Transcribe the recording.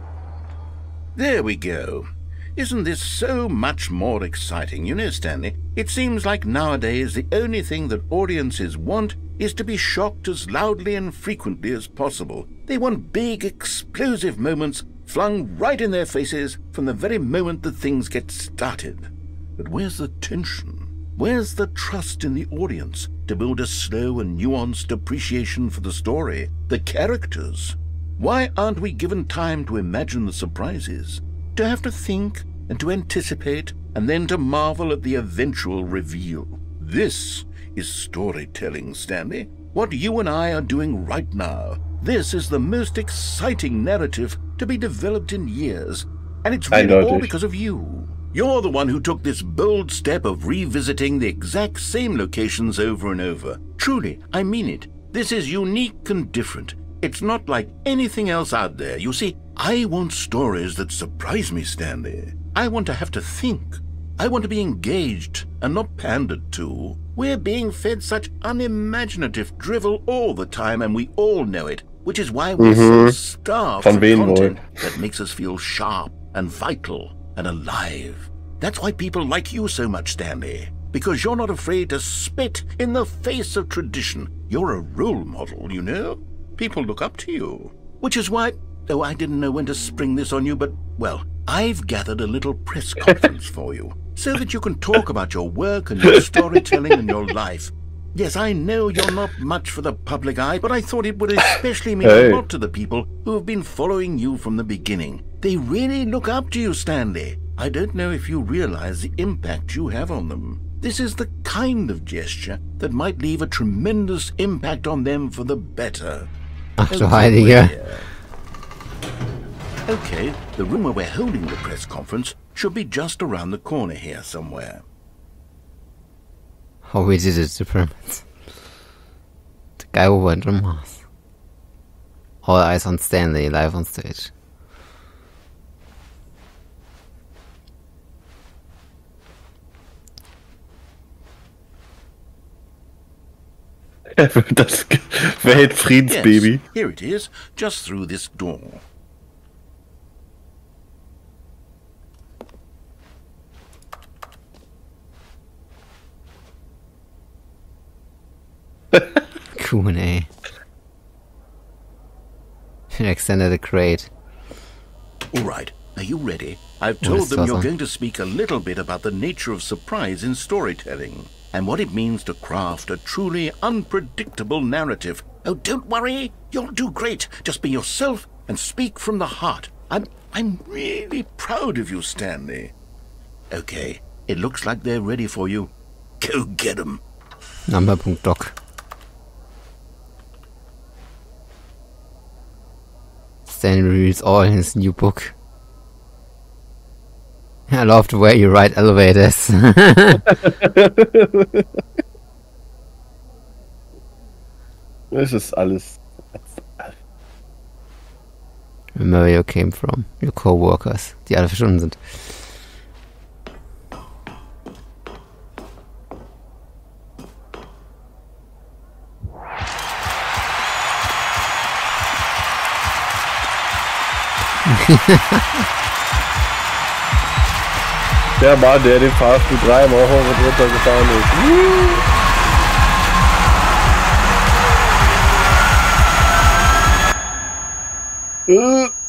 There we go. Isn't this so much more exciting? You know, Stanley, it seems like nowadays the only thing that audiences want is to be shocked as loudly and frequently as possible. They want big, explosive moments flung right in their faces from the very moment that things get started. But where's the tension? Where's the trust in the audience to build a slow and nuanced appreciation for the story, the characters? Why aren't we given time to imagine the surprises? To have to think and to anticipate and then to marvel at the eventual reveal. This is storytelling, Stanley. What you and I are doing right now. This is the most exciting narrative to be developed in years. And it's really all because of you. You're the one who took this bold step of revisiting the exact same locations over and over. Truly, I mean it. This is unique and different. It's not like anything else out there. You see, I want stories that surprise me, Stanley. I want to have to think. I want to be engaged and not pandered to. We're being fed such unimaginative drivel all the time, and we all know it, which is why we're so starved for content that makes us feel sharp and vital and alive. That's why people like you so much, Stanley. Because you're not afraid to spit in the face of tradition. You're a role model, you know? People look up to you. Which is why. Oh, I didn't know when to spring this on you, but, well, I've gathered a little press conference for you so that you can talk about your work and your storytelling and your life. Yes, I know you're not much for the public eye, but I thought it would especially mean Hey. a lot to the people who have been following you from the beginning. They really look up to you, Stanley. I don't know if you realize the impact you have on them. This is the kind of gesture that might leave a tremendous impact on them for the better. Ach du Oh, Heilige. yeah. Okay, the room where we're holding the press conference should be just around the corner here somewhere. How we did it, the pyramids. The guy who went on Mars. All eyes on Stanley live on stage. das Weltfriedensbaby. Yes, here it is, just through this door. Cool, ey. Extended the crate. All right, are you ready? I've told is them you're going to speak a little bit about the nature of surprise in storytelling and what it means to craft a truly unpredictable narrative. Oh, don't worry. You'll do great. Just be yourself and speak from the heart. I'm I'm really proud of you, Stanley. Okay, it looks like they're ready for you. Go get 'em. Number.doc. Stanley reads all his new book. I love the way you write elevators. Es ist alles. You came from. Your co-workers, die alle verschwunden sind. Der Mann, der den Fahrstuhl dreimal hoch und runter gefahren ist.